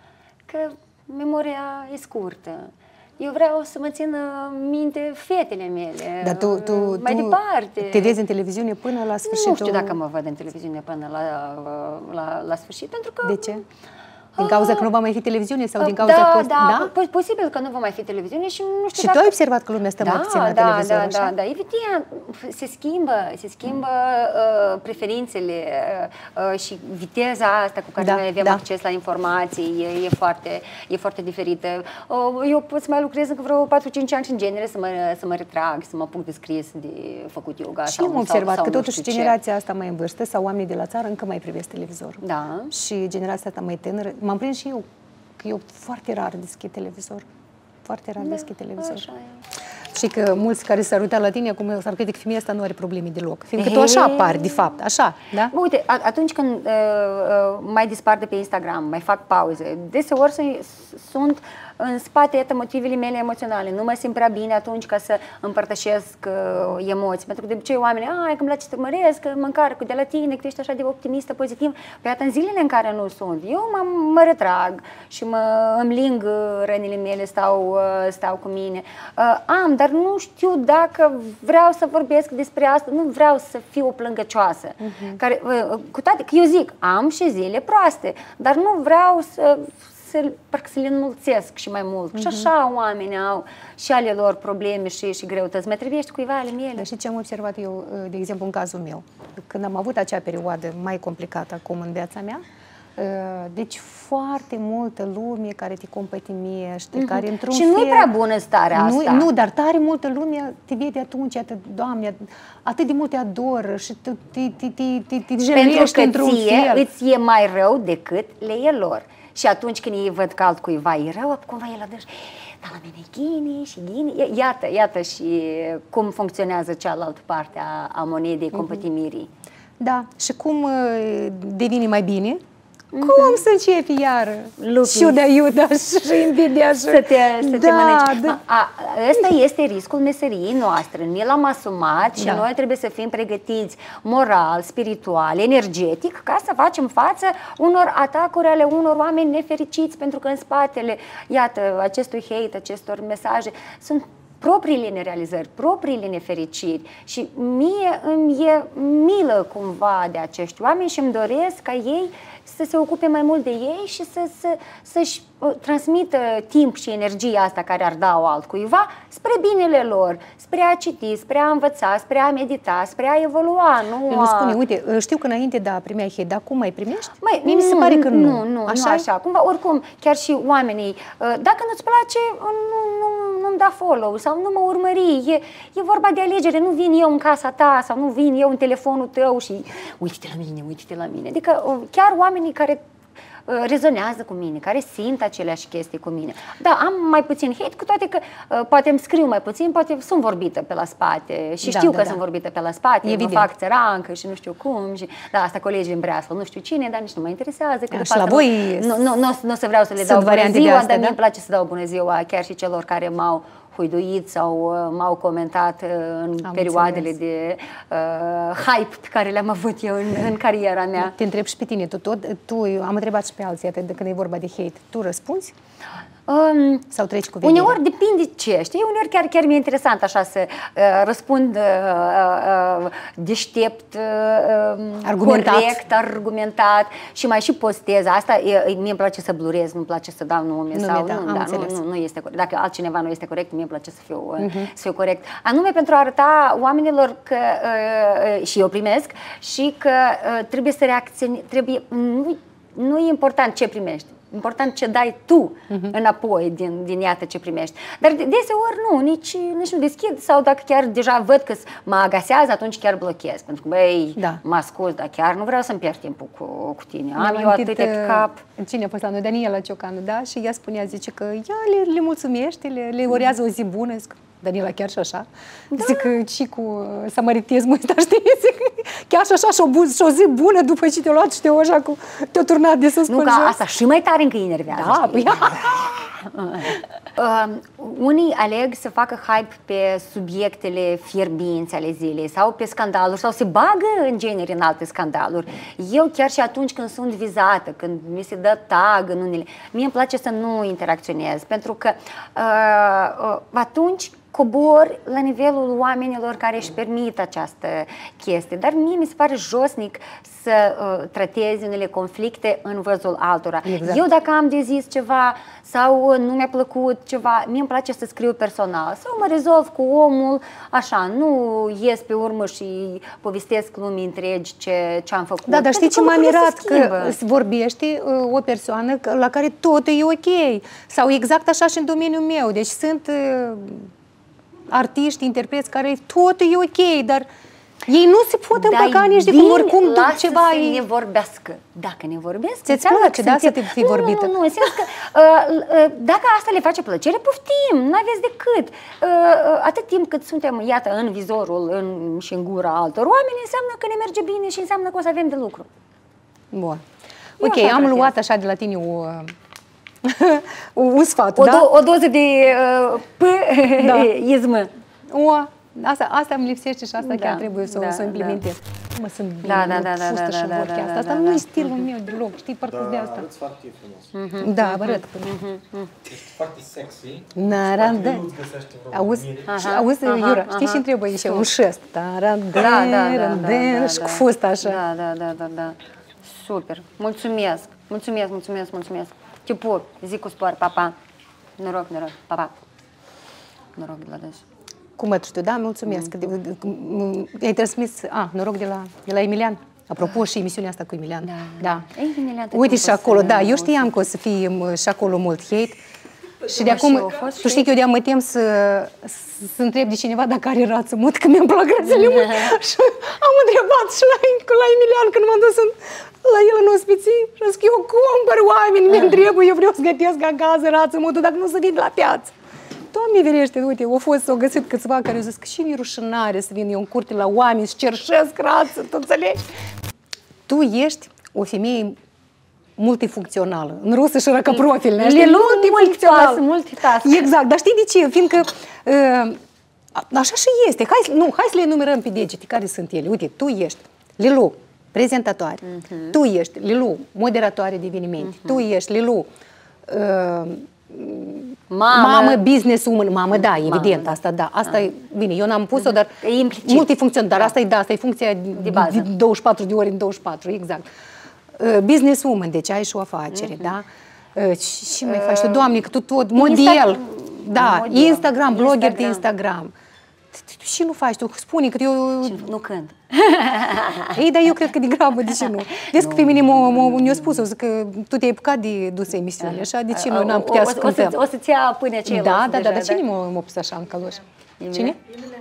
Că memoria e scurtă. Eu vreau să mă țină minte fetele mele. Dar tu, tu, mai tu departe. te vezi în televiziune până la sfârșitul... Nu știu dacă mă văd în televiziune până la, la, la sfârșit, pentru că... De ce? Din cauza că nu va mai fi televiziune sau din da, cauza că... da, po- posibil că nu va mai fi televiziune și nu știu Și dacă... tu ai observat că lumea stă mai da, puțin la da, televizor, da, așa? da, da, evident, se schimbă, se schimbă uh, preferințele uh, uh, și viteza asta cu care Da, noi avem da. acces la informații e, e, foarte, e foarte diferită. Uh, eu pot să mai lucrez încă vreo 4-5 ani și în genere să mă, să mă retrag, să mă apuc de scris, de făcut yoga Și sau, eu am sau, observat sau că nu totuși știu ce. generația asta mai în vârstă sau oamenii de la țară încă mai privesc televizorul. Da. Și generația asta mai tânără, m-am prins și eu că eu foarte rar deschid televizor. Foarte rar deschid televizor. Așa e. Și că mulți care s-ar uita la tine acum s-ar crede că femeia asta nu are probleme deloc. Fiindcă tu așa Ei. apari, de fapt, așa, da? Bă, Uite, a- atunci când uh, uh, mai dispar de pe Instagram, mai fac pauze, deseori sunt- sunt în spate, iată, motivele mele emoționale. Nu mă simt prea bine atunci ca să împărtășesc uh, emoții. Pentru că de obicei oamenii, ai, că îmi place să te urmăresc, că mă încarc de la tine, că tu ești așa de optimistă, pozitiv. Păi iată, în zilele în care nu sunt, eu mă, mă retrag și mă îmi ling uh, rănile mele, stau, uh, stau cu mine. Uh, am, dar nu știu dacă vreau să vorbesc despre asta, nu vreau să fiu o plângăcioasă. Care, uh, cu toate că eu zic, am și zile proaste, dar nu vreau să să, parcă să le înmulțesc și mai mult. Și așa oamenii au și ale lor probleme și, și greutăți. Mai trebuie cuiva ale mele. Dar și ce am observat eu, de exemplu, în cazul meu, când am avut acea perioadă mai complicată acum în viața mea, deci foarte multă lume care te compătimește, care într-un Și nu-i fel... prea bună starea nu, asta. Nu, dar tare multă lume te vede atunci, atât, Doamne, atât de mult te adoră și te, te, te, te, te, te Pentru jelești că într-un ție fel. îți e mai rău decât le e lor. Și atunci când ei văd că altcuiva e rău, cumva el adă dar la mine e ghini și ghini. Iată, iată și cum funcționează cealaltă parte a, a monedei Mhm. compătimirii. Da, și cum uh, devine mai bine? Cum să începi iară? Lupii. Șiuda, iuda și invidia și... Să te, să te da, mănânci. Da, A, a, ăsta este riscul meseriei noastre. Ni l-am asumat și Da. noi trebuie să fim pregătiți moral, spiritual, energetic ca să facem față unor atacuri ale unor oameni nefericiți pentru că în spatele, iată, acestui hate, acestor mesaje sunt propriile nerealizări, propriile nefericiri și mie îmi e milă cumva de acești oameni și îmi doresc ca ei să se ocupe mai mult de ei și să, să, să-și uh, transmită timp și energia asta care ar da-o altcuiva spre binele lor, spre a citi, spre a învăța, spre a medita, spre a evolua. Nu Nu a... spune, uite, știu că înainte da primeai hate, dar acum mai primești? Mai, Mie mi se pare că nu. Nu, nu, așa nu e? așa. Cumva, oricum, chiar și oamenii, uh, dacă nu-ți place, uh, nu, nu, nu-mi da follow sau nu mă urmări. E, e vorba de alegere. Nu vin eu în casa ta sau nu vin eu în telefonul tău și uite-te la mine, uite-te la mine. Adică uh, chiar oamenii care uh, rezonează cu mine, care simt aceleași chestii cu mine. Da, am mai puțin hate, cu toate că uh, poate îmi scriu mai puțin, poate sunt vorbită pe la spate și Da, știu da, că da. sunt vorbită pe la spate, Evident. mă fac țărancă și nu știu cum și da, asta colegii în breaslă, nu știu cine, dar nici nu mă interesează. Că Da, după și la asta voi nu, nu, nu, nu o să vreau să le sunt dau bună variante de ziua, astea, dar mie da? îmi place să dau bună ziua chiar și celor care m-au huiduit sau uh, m-au comentat uh, în Am perioadele înțeles. de uh, hype pe care le-am avut eu în, în cariera mea. Te întreb și pe tine, tu tot, tu, am întrebat și pe alții, atât de când e vorba de hate, tu răspunzi Um, sau treci cu vederea? Uneori depinde ce știi, uneori chiar, chiar mi-e interesant așa să uh, răspund uh, uh, deștept, uh, um, Argumentat. corect, argumentat și mai și postez. Asta e, mie îmi place să blurez, nu-mi place să dau nume Nume, sau da, nu, am da, nu, înțeles. nu, nu este corect. Dacă altcineva nu este corect, mie îmi place să fiu, uh, să fiu corect. Anume pentru a arăta oamenilor că uh, uh, și eu primesc și că uh, trebuie să reacționezi, trebuie, nu, nu e important ce primești. Important ce dai tu înapoi din, din iată ce primești. Dar de- deseori nu, nici, nici nu deschid sau dacă chiar deja văd că s- mă agasează, atunci chiar blochez. Pentru că, băi, Da. mă scuz, dar chiar nu vreau să-mi pierd timpul cu, cu tine. Am Mi-am eu amintit, atâtea pe uh, cap. Cine a fost la noi? Daniela Ciocanu, da? Și ea spunea, zice că ea le, le mulțumește, le, le urează o zi bună. Zic, Daniela chiar și așa. Da. Zic că și cu uh, samaritismul ăsta, știi? Zic, chiar și așa și o, bu- și o zi bună după ce te-a luat și te-a așa cu, te-a turnat de sus Nu, până că jos. asta și mai tare încă îi enervează. Da, știi? păi, Uh, unii aleg să facă hype pe subiectele fierbinți ale zilei sau pe scandaluri sau se bagă în genere în alte scandaluri. Eu chiar și atunci când sunt vizată, când mi se dă tag în unele, mie îmi place să nu interacționez pentru că uh, uh, atunci cobor la nivelul oamenilor care își permit această chestie. Dar mie mi se pare josnic să uh, tratezi unele conflicte în văzul altora. Exact. Eu dacă am de zis ceva sau uh, nu mi-a plăcut ceva, mie îmi place să scriu personal sau mă rezolv cu omul așa, nu ies pe urmă și povestesc lumii întregi ce, ce am făcut. Da, dar știi Pentru ce că m-a lucrurile mirat? se schimbă. Că îți vorbește uh, o persoană că- la care tot e ok. Sau exact așa și în domeniul meu. Deci sunt uh, artiști, interpreți care tot e ok, dar ei nu se pot împăca Dar nici de din cum oricum după lasă ceva să e... ne vorbească. Dacă ne vorbesc, Ți-ți înseamnă place, că da, să suntem- te fi nu, vorbită? Nu, nu, nu, înseamnă că uh, uh, dacă asta le face plăcere, poftim, n-aveți decât. Uh, uh, atât timp cât suntem, iată, în vizorul în, și în gura altor oameni, înseamnă că ne merge bine și înseamnă că o să avem de lucru. Bun. Eu Ok, așa am tratez. luat așa de la tine o, un sfat, O, da? do- o doză de uh, Da. p-ism. O, asta, asta îmi lipsește și asta Da, chiar trebuie să, da, o să o da. implementez. Mă sunt bine, Da, da, cu da, da, fustă da, și da, vodka da, asta. da, Asta da, nu da. e stilul meu deloc, știi, parcă de asta. arăți foarte frumos. Mhm. Da, arăt. Ești foarte sexy. Narandă. Poate nu-ți găsește vreo Auzi, mire. și auzi, aha, Iura, știi aha. ce îmi trebuie și un șest. Tarandă, Da, da, da, da, da, și da. cu fusta așa. Da, da, da, da, da. Super. Mulțumesc. Mulțumesc, mulțumesc, mulțumesc. Te pup. Zi cu spor. Pa, pa. Noroc, noroc. Pa, pa. Noroc de la des. Cu mătru, da, mulțumesc. Mm. De- de- m- Ai transmis, a, noroc de la, de la Emilian. Apropo, și emisiunea asta cu Emilian. Da. da. Ei, Emilian, te Uite cum și poți acolo, să- da, eu știam că o să fie m, și acolo mult hate. Și de Da, și acum, eu a fost tu știi că eu de mă tem să, să întreb de cineva dacă are rață mult, că mi-am plac rațele mult. și am întrebat și la, la Emilian când m-am dus în, la el în ospiții și am zis că eu cumpăr oameni, mi întreabă, eu vreau să gătesc acasă rață mult, dacă nu să vin la piață. Doamne verește, uite, au fost, au găsit câțiva care au zis că și mi-e rușinare să vin eu în curte la oameni și cerșesc rață, tu înțelegi? Tu ești o femeie multifuncțională. În rusă și răcă profil, ne știi? Lilu, multitask, multitask. Exact, dar știi de ce? Fiindcă uh, a- așa și este. Hai, nu, hai să le enumerăm pe degete care sunt ele. Uite, tu ești Lilu, prezentatoare. Tu ești Lilu, moderatoare de evenimente. Tu ești Lilu, uh, Mamă. mamă business woman, mamă, da, Mamă, evident, da. asta da. Asta e, bine, eu n-am pus-o, dar E implicit. multifuncțional, dar asta e, da, asta e funcția De bază. 24 de ori în 24, exact. Uh, business woman, deci ai și o afacere, da? Uh, și, și mai faci tu, doamne, că tu tot, model, Insta- da, model, Instagram, blogger de Instagram. Instagram. Și nu faci tu, spune că eu... Nu când. Ei, dar eu cred că degrabă, de ce nu? Vezi că pe mine m-a- m-a- ne-a spus, o zic că tu te-ai apucat de dus emisiune, așa, de ce noi n-am putea o, să o, o, să, cântăm? o să-ți ia până Da, ceilalți da, da, deja, dar cine m-a, m-a pus așa în caloș? Emilian? Cine?